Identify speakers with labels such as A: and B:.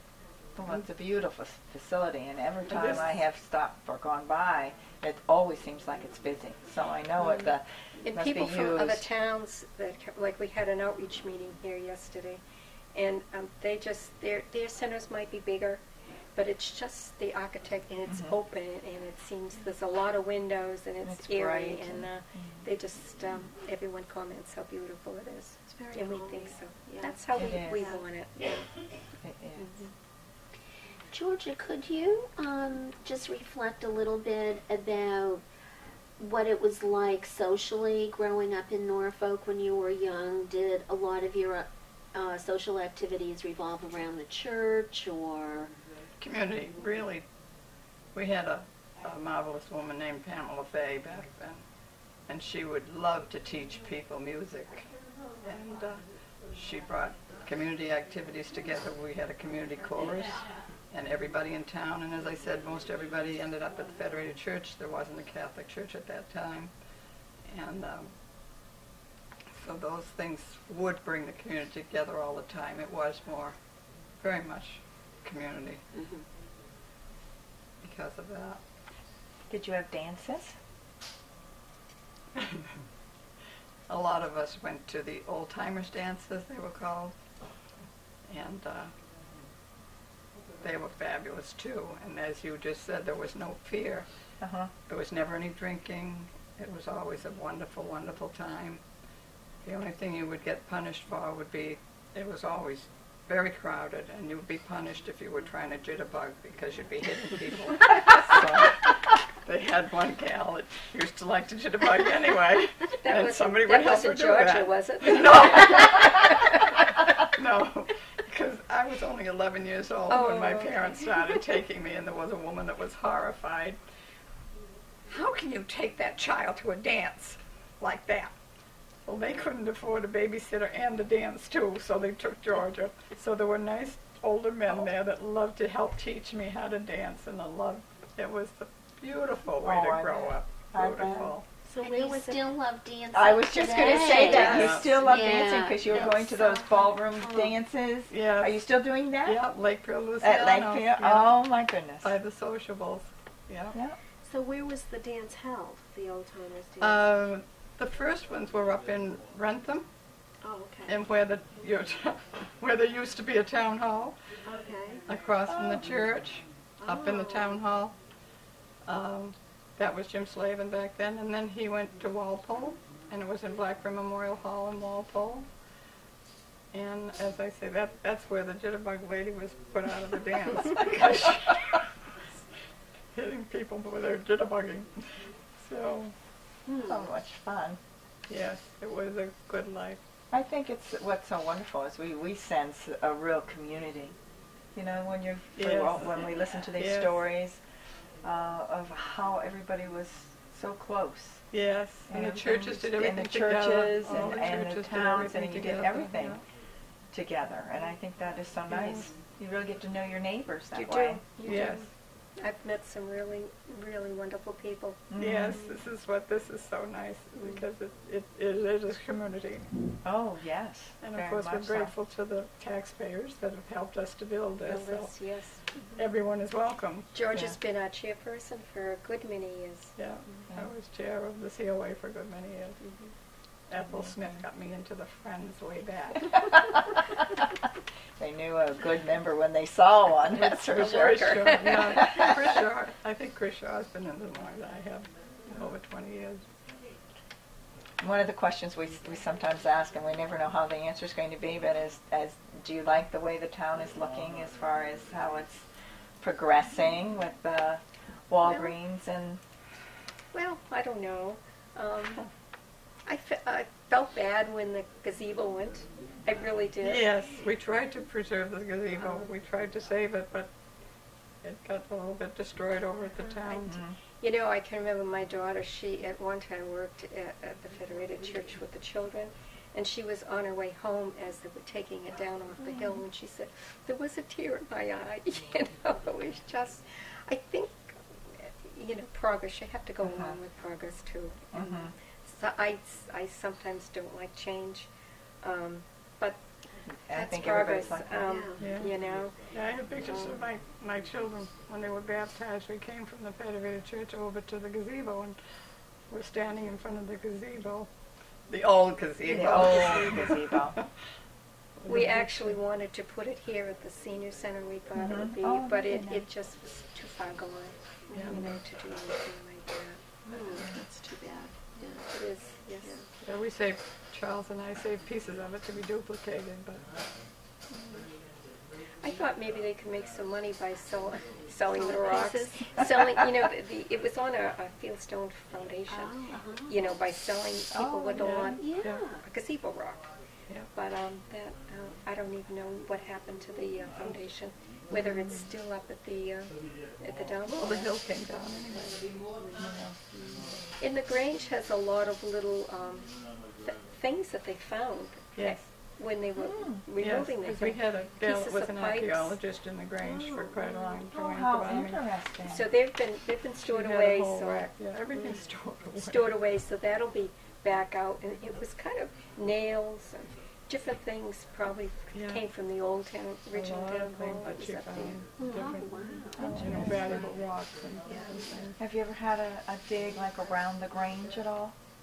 A: Well, it's a beautiful facility, and every time I have stopped or gone by, it always seems like it's busy. So I know it uh,
B: And
A: must
B: people
A: be
B: from other
A: used.
B: towns that, co- like we had an outreach meeting here yesterday, and um, they just their their centers might be bigger, but it's just the architect and it's
A: Mhm.
B: open and it seems there's a lot of windows and
A: And
B: it's,
A: it's
B: airy
A: bright
B: and
A: and-
B: uh,
A: mm.
B: they just um, everyone comments how beautiful it is,
C: It's very
B: and we think so.
C: Yeah.
B: That's how
A: It
B: we, we
A: is.
B: want it.
A: It is.
D: Georgia, could you um, just reflect a little bit about what it was like socially growing up in Norfolk when you were young? Did a lot of your uh, social activities revolve around the church or?
E: community, really. We had a, a marvelous woman named Pamela Fay back then, and she would love to teach people music. And uh, she brought community activities together. We had a community chorus, and everybody in town, and as I said, most everybody ended up at the Federated Church. There wasn't a Catholic church at that time. And um, so those things would bring the community together all the time. It was more, very much community because of that.
A: Did you have dances?
E: A lot of us went to the old timers dances, they were called, and uh, they were fabulous too. And as you just said, there was no fear.
A: Uh huh.
E: There was never any drinking. It was always a wonderful, wonderful time. The only thing you would get punished for would be it was always very crowded, and you would be punished if you were trying to jitterbug because you'd be hitting people. so they had one gal that used to like to jitterbug anyway,
B: That
E: and somebody would help her
B: wasn't
E: do
B: Georgia,
E: that.
B: was it?
E: No, no, I was only 11 years old when my
B: Oh,
E: parents started taking me, and there was a woman that was horrified. How can you take that child to a dance like that? Well, they couldn't afford a babysitter and a dance too, so they took Georgia. So there were nice older men there that loved to help teach me how to dance, and I loved. It was a beautiful way
A: Oh,
E: to
A: I
E: grow
A: bet.
E: up. Beautiful.
C: So
D: And
C: where
D: you
C: was it?
D: still love dancing
A: I was just going to say that. You still love
D: Yeah,
A: dancing because you were
D: that's
A: going to
D: so
A: those ballroom
D: fun.
A: dances.
E: Yeah.
A: Are you still doing that?
E: Yeah, Lakeville, Luciano.
A: At Lakeville?
E: yeah,
A: Oh, my goodness.
E: By the sociables. Yeah.
A: Yeah.
C: So where was the dance held? The old timers dance.
E: Uh, the first ones were up in Wrentham,
C: oh, okay.
E: and where the your, where there used to be a town hall
C: okay.
E: across from the church, up in the
C: Oh.
E: town hall. Um, that was Jim Slavin back then, and then he went to Walpole, and it was in Blackburn Memorial Hall in Walpole. And as I say, that that's where the jitterbug lady was put out of the dance because she was hitting people with her jitterbugging. So hmm.
A: So much fun.
E: yes, it was a good life.
A: I think it's what's so wonderful is we, we sense a real community. You know, when you're
E: Yes.
A: when we listen to these
E: Yes.
A: stories uh, of how everybody was so close.
E: Yes, and the churches
A: was-
E: did
A: and the
E: everything together.
A: churches and-
E: the
A: and the
E: churches did
A: towns, and
E: everything
A: you did
E: together,
A: everything.
E: yeah.
A: together, and I think that is so nice.
E: Yes.
A: You really get to know your neighbors that
B: You
A: way.
B: do. You
E: Yes.
B: do. I've met some really, really wonderful people.
E: Yes, this is what this is so nice because it, it, it is a community.
A: Oh yes,
E: And of course, we're
A: much so.
E: grateful to the taxpayers that have helped us to build this. So
B: Yes, yes.
E: everyone is welcome.
B: George
A: Yeah.
B: has been our chairperson for a good many years.
E: Yeah, I mm-hmm. was chair of the COA for a good many years. Mm-hmm. Ethel Smith got me into the Friends way back.
A: They knew a good member when they saw one. That's for sure.
E: Shaw, yeah. Chris Shaw, I think Chris Shaw's been in the long as I have, over 20 years.
A: One of the questions we, we sometimes ask, and we never know how the answer is going to be, but is, as do you like the way the town is looking as far as how it's progressing with the Walgreens and
B: Well, I don't know. Um, I, I felt bad when the gazebo went. I really did.
E: Yes, we tried to preserve the gazebo. We tried to save it, but it got a little bit destroyed over at the town.
B: You know, I can remember my daughter, she at one time worked at, at the Federated Church with the children, and she was on her way home as they were taking it down off the hill, and she said, there was a tear in my eye. you know, it was just, I think, you know, progress, you have to go
A: Uh-huh.
B: along with progress too. And
A: Mhm.
B: So I, I sometimes don't like change, um, but
A: I
B: that's
A: think everybody's
B: progress,
A: like that.
B: um,
E: Yeah.
B: you know.
E: Yeah, I have pictures of my, my children when they were baptized. We came from the Federated Church over to the gazebo and we're standing in front of the gazebo. The old gazebo.
A: The old gazebo.
B: We actually wanted to put it here at the senior center, we thought it would
A: Mhm.
B: be,
A: Oh,
B: but it,
A: that'd
B: it just was too far gone,
E: Yeah.
B: you know, to do anything like that.
C: That's too bad. Yeah.
B: It is, yes.
E: Yeah, we saved, Charles and I saved pieces of it to be duplicated, but
B: I thought maybe they could make some money by sell, selling the rocks. Selling, you know, the, the, it was on a, a Fieldstone Foundation,
C: Oh, uh-huh.
B: you know, by selling, people
A: Oh,
B: would
E: yeah.
B: want
D: Yeah.
B: a gazebo rock.
E: Yeah.
B: But, um, that, uh, I don't even know what happened to the uh, foundation, whether it's still up at the, uh, at the dump.
E: Well, the hill came down anyway.
B: And the Grange has a lot of little um, th- things that they found
E: Yes.
B: when they were.
E: Yes,
B: removing the
E: because we had a gal that was an archaeologist in the Grange for quite a long time. Oh, how
A: interesting.
B: So they've been they've been stored away. So
E: rack. Yeah, everything's stored away.
B: stored away. So that'll be back out. And it was kind of nails and different things. Probably
E: Yeah.
B: came from the old town, original town hall.
E: that
B: It was
E: she
B: up there.
E: found,
C: Oh, wow.
E: you know, valuable rocks and different things.
A: Have you ever had a, a dig like around the Grange at all?